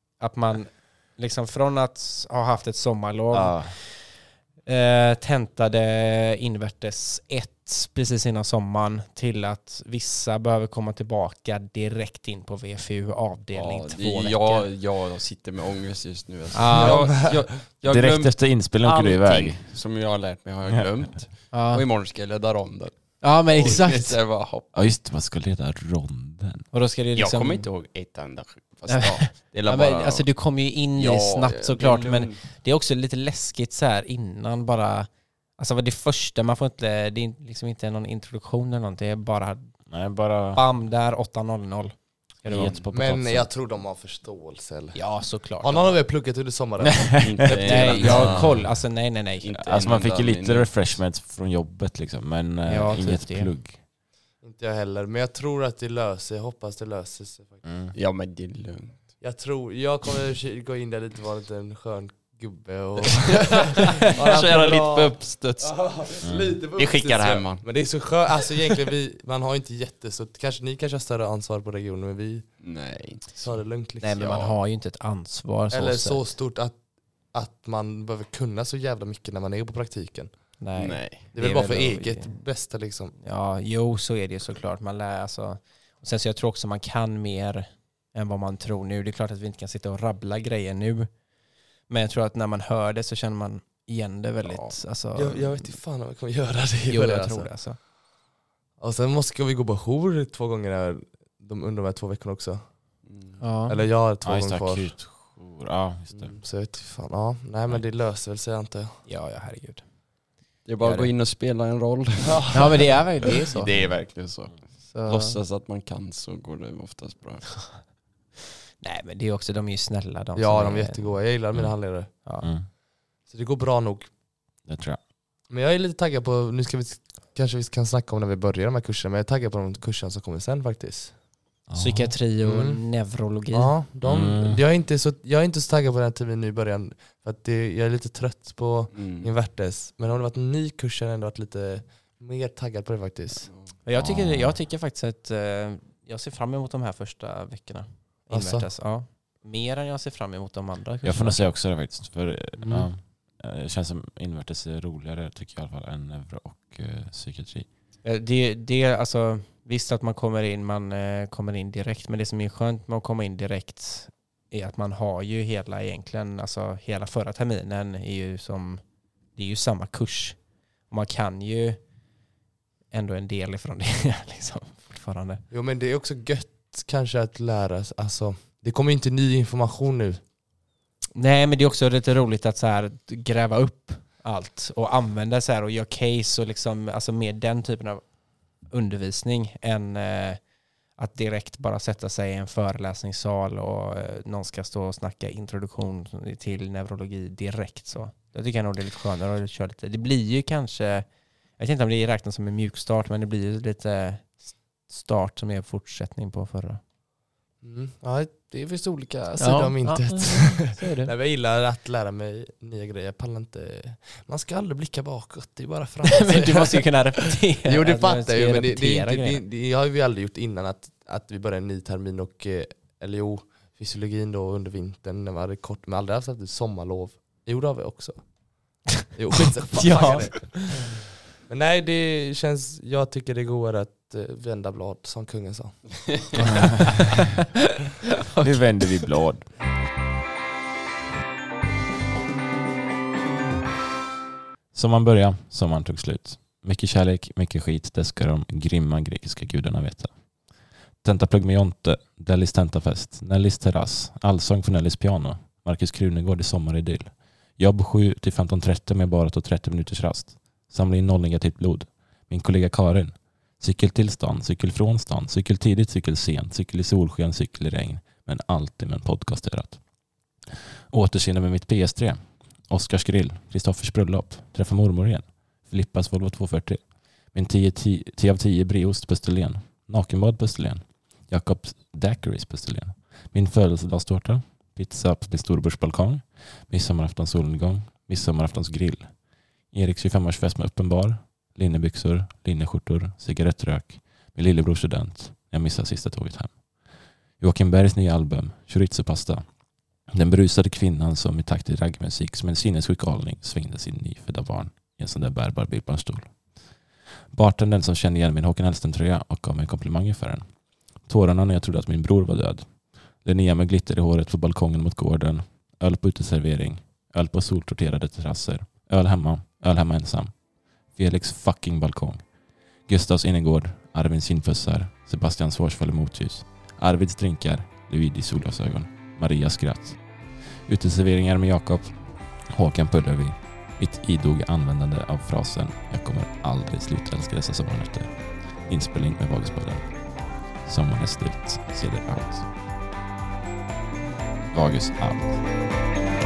Att man liksom från att ha haft ett sommarlov, Ja. eh, tentade invärtes ett precis innan sommaren till att vissa behöver komma tillbaka direkt in på VFU avdelning Ja, det två är- veckor. jag, jag, jag sitter med ångest just nu. Alltså. Ja. jag, jag, jag har Direkt glömt efter inspelningen åker du iväg. som jag har lärt mig har jag glömt. Och Ja. imorgon ska jag leda ronden. ja men Och exakt. det är bara, hopp. Ja just det, man ska leda ronden. Och då ska det Jag liksom, kommer inte ihåg ett enda Fast ja, det är Ja, väl men, bara... alltså du kommer ju in i snabbt såklart, men det är också lite läskigt så här innan bara. Alltså vad det första, man får inte, det är liksom inte någon introduktion eller någonting, det är bara Nej, bara bam där 8.00. Ska det vara. gets på Men potatisen. jag tror de har förståelse. Eller? Ja såklart. Har någon av er pluggat under sommaren? inte, Nej, jag har koll. Alltså nej, nej, nej. Inte Alltså en man fick ju enda lite minut. refreshments från jobbet liksom, men eh, Ja, typ inget det. plugg. Inte jag heller, men jag tror att det löser sig. Jag hoppas det löser sig. faktiskt. Mm. Ja men det är lugnt. Jag tror, jag kommer gå in där lite, vara lite en skön gubbe och... Bara Köra bra- lite på uppstuds. Ja, lite på Vi skickar uppstuds, hem ja. han. Men det är så skönt, alltså egentligen vi, man har inte jättestort, kanske, ni kanske har större ansvar på regionen men vi Nej, inte så. tar det lugnt liksom. Nej men man har ju inte ett ansvar så Eller sett. så stort att, att man behöver kunna så jävla mycket när man är på praktiken. Nej. Nej. Det är väl Det är bara för väl då- eget bästa liksom. Ja, jo så är det ju såklart. Man lär alltså. Och sen så jag tror också man kan mer än vad man tror nu. Det är klart att vi inte kan sitta och rabbla grejer nu. Men jag tror att när man hör det så känner man igen det väldigt. Ja. Alltså, Jag, jag vet inte fan om jag kommer göra det. jo, i jag början, tror alltså. det alltså. Och sen måste ska vi gå på jour två gånger här, de, under de här två veckorna också. Ja. Eller jag har två Ja, just gånger det, kvar. akutjour. Ja, just det. Mm. Så jag vet inte fan, ja. Nej men det löser väl sig antar jag. ja, ja herregud. Det är bara Gör att gå det. in och spela en roll. Ja men det är väl det är så. Det är verkligen så. så. Låtsas att man kan så går det oftast bra. Nej men det är också, de är ju snälla de Ja som de är jättegoda, jag gillar mina Mm. handledare. Ja. Mm. Så det går bra nog. Det tror jag. Men jag är lite taggad på, nu ska vi, kanske vi kan snacka om när vi börjar de här kurserna, men jag är taggad på de kurserna som kommer sen faktiskt. Psykiatri och Mm. neurologi. Ja, de, Mm. jag, är inte så, jag är inte så taggad på den här terminen nu i början, för att det, jag är lite trött på Mm. Invertes. Men om det varit en ny kurs så har jag ändå varit lite mer taggad på det faktiskt. Men Jag tycker, Ja. jag tycker faktiskt att eh, jag ser fram emot de här första veckorna. Alltså? Invärtes, ja. Mer än jag ser fram emot de andra. Jag får kurserna. nog säga också det faktiskt. För, Mm. ja, eh, det känns som invärtes är roligare tycker jag i alla fall än neuro och eh, psykiatri. Eh, Det, det är alltså, visst att man kommer in, man eh, kommer in direkt, men det som är skönt med att komma in direkt är att man har ju hela egentligen, alltså hela förra terminen är ju som, det är ju samma kurs. Man kan ju ändå en del ifrån det liksom, fortfarande. Jo men det är också gött kanske att lära sig, alltså det kommer ju inte ny information nu. Nej, men det är också lite roligt att så här gräva upp allt och använda så här och göra case och liksom, alltså med den typen av undervisning än eh, att direkt bara sätta sig i en föreläsningssal och eh, någon ska stå och snacka introduktion till neurologi direkt så. Jag tycker nog det är lite skönare att köra lite. Det blir ju kanske, jag vet inte om det räknas som en mjukstart, men det blir ju lite start som är fortsättning på förra. Mm. Ja, det finns olika sidor av myntet. så är det. Nej, men jag gillar att lära mig nya grejer. Jag pallar inte. Man ska aldrig blicka bakåt, det är bara framåt. men du måste ju kunna repetera. Jo det Du måste fattar jag ju, men det, det, är repetera inte, det, grejerna. det har vi aldrig gjort innan att, att vi börjar en ny termin och, eh, eller jo, fysiologin då under vintern när man hade kort, men aldrig haft ett sommarlov. Jo det har vi också. Jo skitsamma. Ja. Men nej det känns, jag tycker det är godare att eh, vända blad som kungen sa. Nu vänder vi blad. Som man började, som man tog slut. Mycket kärlek, mycket skit, det ska de grymma grekiska gudarna veta. Tentaplugg med Jonte, Dellis tentafest, Nellys terrass, allsång för Nellys piano, Marcus Krunegård i sommaridyll. Jobb 7 till 15.30 med bara att 30 minuters rast. Samla in nollnegativt blod. Min kollega Karin. Cykel till stan, cykel från stan, cykel tidigt, cykel sent, cykel i solsken, cykel i regn men alltid med en podcast i örat. Återseende med mitt PS3, Oscars grill, Kristoffers bröllop, träffa mormor igen, Filippas Volvo 240, min 10, 10, 10 av 10 brieost på Österlen, nakenbad på Österlen, Jakobs daiquiris på Österlen, min födelsedagstårta, pizza på min storbrors balkong, midsommaraftons solnedgång, midsommaraftons grill, Eriks 25-årsfest med öppen bar, linnebyxor, linneskjortor, cigarettrök, min lillebrors student, jag missar sista tåget hem. Joakim Bergs nya album, Chorizo-pasta. Den brusade kvinnan som i takt till raggmusik som en sinnessjuk galning svängde sin nyfödda barn i en sån där bärbar bil på en stol. Bartendern som kände igen min Håkan Hellström-tröja och gav mig komplimanger för den. Tårarna när jag trodde att min bror var död. Linnea med glitter i håret på balkongen mot gården. Öl på uteservering. Öl på soltorterade terrasser. Öl hemma. Öl hemma ensam. Felix fucking balkong. Gustavs innergård. Arvins kindpussar. Sebastians hårsfall i motljus. Arvids drinkar, Luigi solglasögon, Maria skratt. Uteserveringar med Jakob, Håkan Pullervi. Mitt idoga användande av frasen “Jag kommer aldrig sluta älska dessa sommarnätter”. Inspelning med Vaguspodden. Sommaren är slut, seder out. Vagus